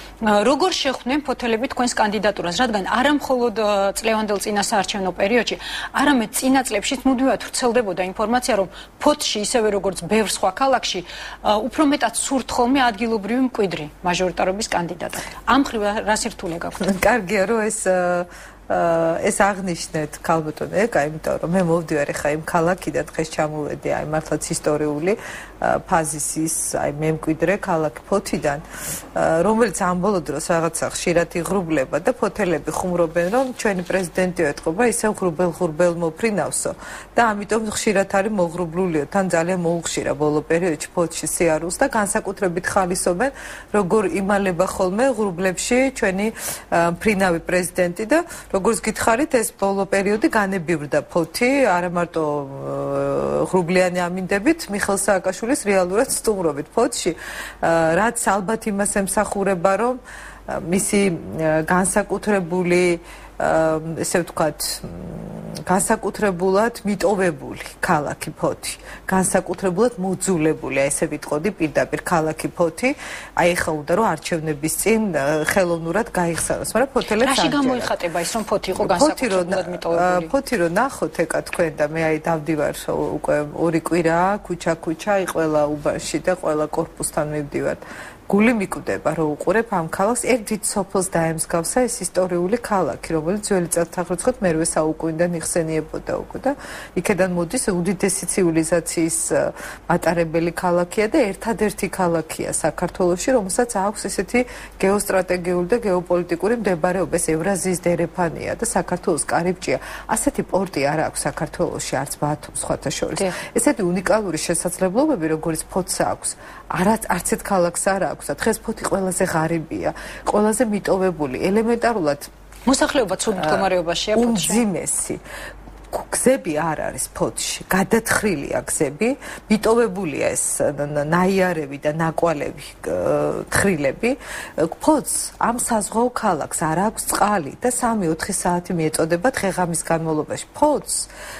როგორ შეხვდნენ ფოთელები თქვენს კანდიდატურას, რადგან არა მხოლოდ წლევანდელ წინასაარჩევნო პერიოდში, არამედ წინა წლებშიც მუდმივად ვრცელდებოდა ინფორმაცია, რომ ფოთში ისევე როგორც ბევრ სხვა ქალაქში, უფრო მეტად სურთ ხოლმე ადგილობრივი მკვიდრი მაჟორიტარობის კანდიდატად. ამ ხრივ რა სირთულე გაქვთ? კარგია, რომ ეს ეს აღნიშნეთ ქალბატონო ეკა, იმიტომ რომ მე მოვდივარ ახლა იმ ქალაქიდან დღეს ჩამოვედი, აი მართლაც ისტორიული ფაზისის, აი მემკვიდრე ქალაქ ფოთიდან, რომელიც ამ ბოლო დროს რაღაცა ხშირად იღრუბლება და ფოთელები ხუმრობენ, რომ ჩვენი პრეზიდენტი ეთყობა ისე ღრუბელ-ღრუბელ მოფრინავსო. და ამიტომ ხშირად არის მოღრუბლულიო, თან ძალიან მოუხშირა ბოლო პერიოდში ფოთში სიარულს და განსაკუთრებით ხალისობენ, როგორ იმალება ხოლმე ღრუბლებში ჩვენი ფრინავი პრეზიდენტი და როგორც გითხარით, ეს ბოლო პერიოდი განებივრდა ფოთი, არა მარტო ღრუბლიანი ამინდებით, მიხელ სააკაშვილის რეალურად სტუმრობით ფოთში, რაც ალბათ იმას ემსახურება, რომ მისი განსაკუთრებული ესე ვთქვათ განსაკუთრებულად მიტოვებული ქალაქი ფოთი, განსაკუთრებულად მოძულებული, აი ესე ვიტყოდი პირდაპირ ქალაქი ფოთი, აი ხა უნდა რომ არჩევნების წინ ხელოვნურად გაიხსენოს, მაგრამ ფოთელებს რაში გამოიხატება ის რომ ფოთი იყო განსაკუთრებულად მიტოვებული? ფოთი რო ნახოთ ეკა თქვენ და მე აი დავდივარ უკვე ორი კვირაა, ქუჩა-ქუჩა, აი ყველა უბანში და ყველა კორპუსთან მივდივართ. გული მიკვდება რომ უყურებ ამ ქალაქს. ერთ დიდ სოფელს დაემსგავსა ეს ისტორიული ქალაქი რომელიც ძველი წელთაღრიცხოთ მერვე საუკუნიდან იხსენიებოდა უკვე და იქედან მოდის უდიდესი ცივილიზაციის მატარებელი ქალაქია და ერთადერთი ქალაქია საქართველოში რომელსაც აქვს ესეთი გეოსტრატეგიული და გეოპოლიტიკური მდებარეობა ეს ევრაზიის დერეფანია და საქართველოს კარიბჭეა. ასეთი პორტი არ აქვს საქართველოში არც ბათუმს სხვათა შორის. ესეთი უნიკალური შესაძლებლობები როგორც ფოთს აქვს არც არც ერთ ქალაქს არ აქვს და დღეს ფოთი ყველაზე ღარიბია, ყველაზე მიტოვებული, ელემენტარულად მოსახლეობა ცუდ მდგომარეობაშია ფოთში. უმძიმესი გზები არ არის ფოთში, გადათხრილია გზები, მიტოვებულია ეს ნაიარები და ნაკვალები თხრილები. ფოთს ამ საზღვაო ქალაქს არ აქვს წყალი და 3-4 საათი მიეწოდება დღეღამის განმავლობაში. ფოთს